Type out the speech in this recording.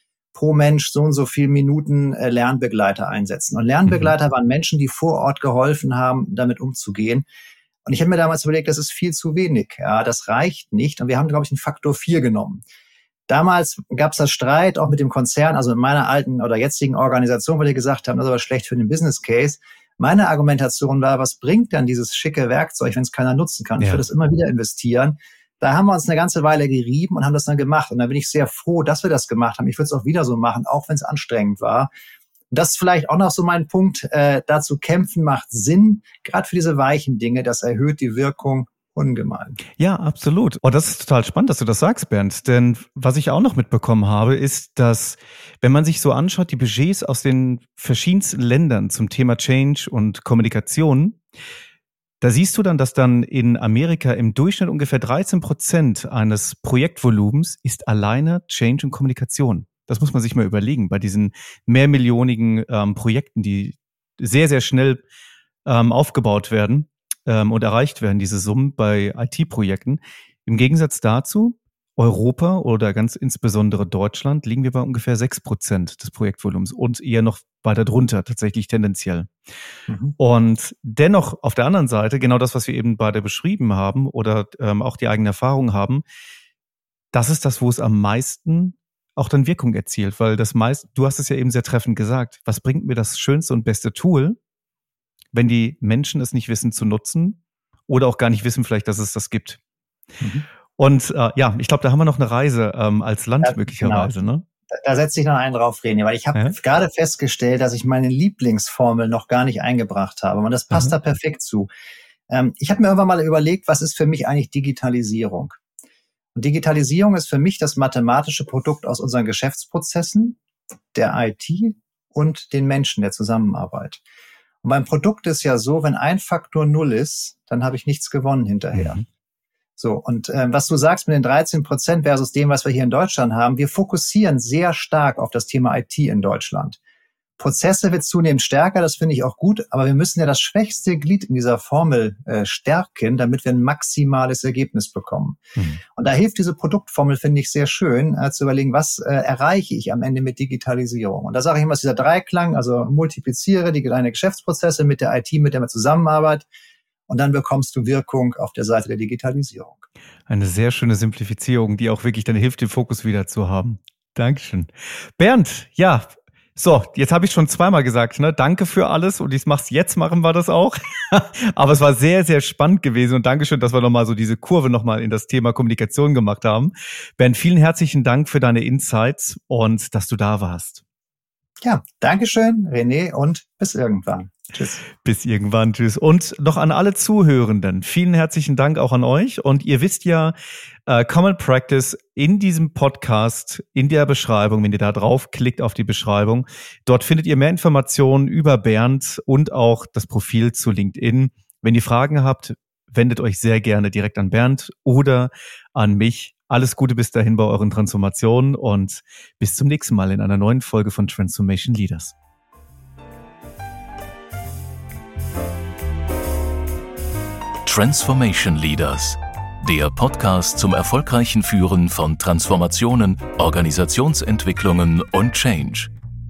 pro Mensch so und so viel Minuten äh, Lernbegleiter einsetzen. Und Lernbegleiter mhm. waren Menschen, die vor Ort geholfen haben, damit umzugehen. Und ich habe mir damals überlegt, das ist viel zu wenig. Ja, das reicht nicht. Und wir haben, glaube ich, einen Faktor vier genommen. Damals gab es das Streit auch mit dem Konzern, also in meiner alten oder jetzigen Organisation, weil die gesagt haben, das ist aber schlecht für den Business Case. Meine Argumentation war, was bringt denn dieses schicke Werkzeug, wenn es keiner nutzen kann? Ja. Ich würde es immer wieder investieren. Da haben wir uns eine ganze Weile gerieben und haben das dann gemacht. Und da bin ich sehr froh, dass wir das gemacht haben. Ich würde es auch wieder so machen, auch wenn es anstrengend war. Und das ist vielleicht auch noch so mein Punkt. Äh, dazu kämpfen macht Sinn, gerade für diese weichen Dinge. Das erhöht die Wirkung ungemein. Ja, absolut. Und oh, das ist total spannend, dass du das sagst, Bernd. Denn was ich auch noch mitbekommen habe, ist, dass wenn man sich so anschaut, die Budgets aus den verschiedensten Ländern zum Thema Change und Kommunikation, da siehst du dann, dass dann in Amerika im Durchschnitt ungefähr 13 Prozent eines Projektvolumens ist alleine Change und Kommunikation. Das muss man sich mal überlegen bei diesen mehrmillionigen ähm, Projekten, die sehr, sehr schnell ähm, aufgebaut werden ähm, und erreicht werden, diese Summen bei IT-Projekten. Im Gegensatz dazu, Europa oder ganz insbesondere Deutschland liegen wir bei ungefähr sechs Prozent des Projektvolumens und eher noch weiter drunter, tatsächlich tendenziell. Mhm. Und dennoch auf der anderen Seite, genau das, was wir eben beide beschrieben haben oder ähm, auch die eigene Erfahrung haben, das ist das, wo es am meisten auch dann Wirkung erzielt, weil das meist, du hast es ja eben sehr treffend gesagt, was bringt mir das schönste und beste Tool, wenn die Menschen es nicht wissen zu nutzen oder auch gar nicht wissen vielleicht, dass es das gibt. Mhm. Und äh, ja, ich glaube, da haben wir noch eine Reise ähm, als Land ja, möglicherweise. Genau. Ne? Da, setze ich noch einen drauf, René, weil ich habe ja? gerade festgestellt, dass ich meine Lieblingsformel noch gar nicht eingebracht habe. Und das passt mhm. da perfekt zu. Ähm, ich habe mir irgendwann mal überlegt, was ist für mich eigentlich Digitalisierung? Und Digitalisierung ist für mich das mathematische Produkt aus unseren Geschäftsprozessen, der IT und den Menschen der Zusammenarbeit. Und beim Produkt ist ja so, wenn ein Faktor null ist, dann habe ich nichts gewonnen hinterher. Mhm. So, und äh, was du sagst mit den 13 Prozent versus dem, was wir hier in Deutschland haben, wir fokussieren sehr stark auf das Thema IT in Deutschland. Prozesse wird zunehmend stärker, das finde ich auch gut, aber wir müssen ja das schwächste Glied in dieser Formel äh, stärken, damit wir ein maximales Ergebnis bekommen. Mhm. Und da hilft diese Produktformel, finde ich, sehr schön, äh, zu überlegen, was äh, erreiche ich am Ende mit Digitalisierung. Und da sage ich immer, dieser Dreiklang, also multipliziere die deine Geschäftsprozesse mit der IT, mit der man zusammenarbeitet, und dann bekommst du Wirkung auf der Seite der Digitalisierung. Eine sehr schöne Simplifizierung, die auch wirklich dann hilft, den Fokus wieder zu haben. Dankeschön. Bernd, ja, so, jetzt habe ich schon zweimal gesagt, ne? Danke für alles und ich mach's jetzt, machen wir das auch. Aber es war sehr, sehr spannend gewesen und Dankeschön, dass wir nochmal so diese Kurve nochmal in das Thema Kommunikation gemacht haben. Ben, vielen herzlichen Dank für deine Insights und dass du da warst. Ja, Dankeschön, René und bis irgendwann. Tschüss. Bis irgendwann, tschüss. Und noch an alle Zuhörenden, vielen herzlichen Dank auch an euch. Und ihr wisst ja, äh, Common Practice in diesem Podcast, in der Beschreibung, wenn ihr da draufklickt auf die Beschreibung, dort findet ihr mehr Informationen über Bernd und auch das Profil zu LinkedIn. Wenn ihr Fragen habt, wendet euch sehr gerne direkt an Bernd oder an mich. Alles Gute bis dahin bei euren Transformationen und bis zum nächsten Mal in einer neuen Folge von Transformation Leaders. Transformation Leaders, der Podcast zum erfolgreichen Führen von Transformationen, Organisationsentwicklungen und Change.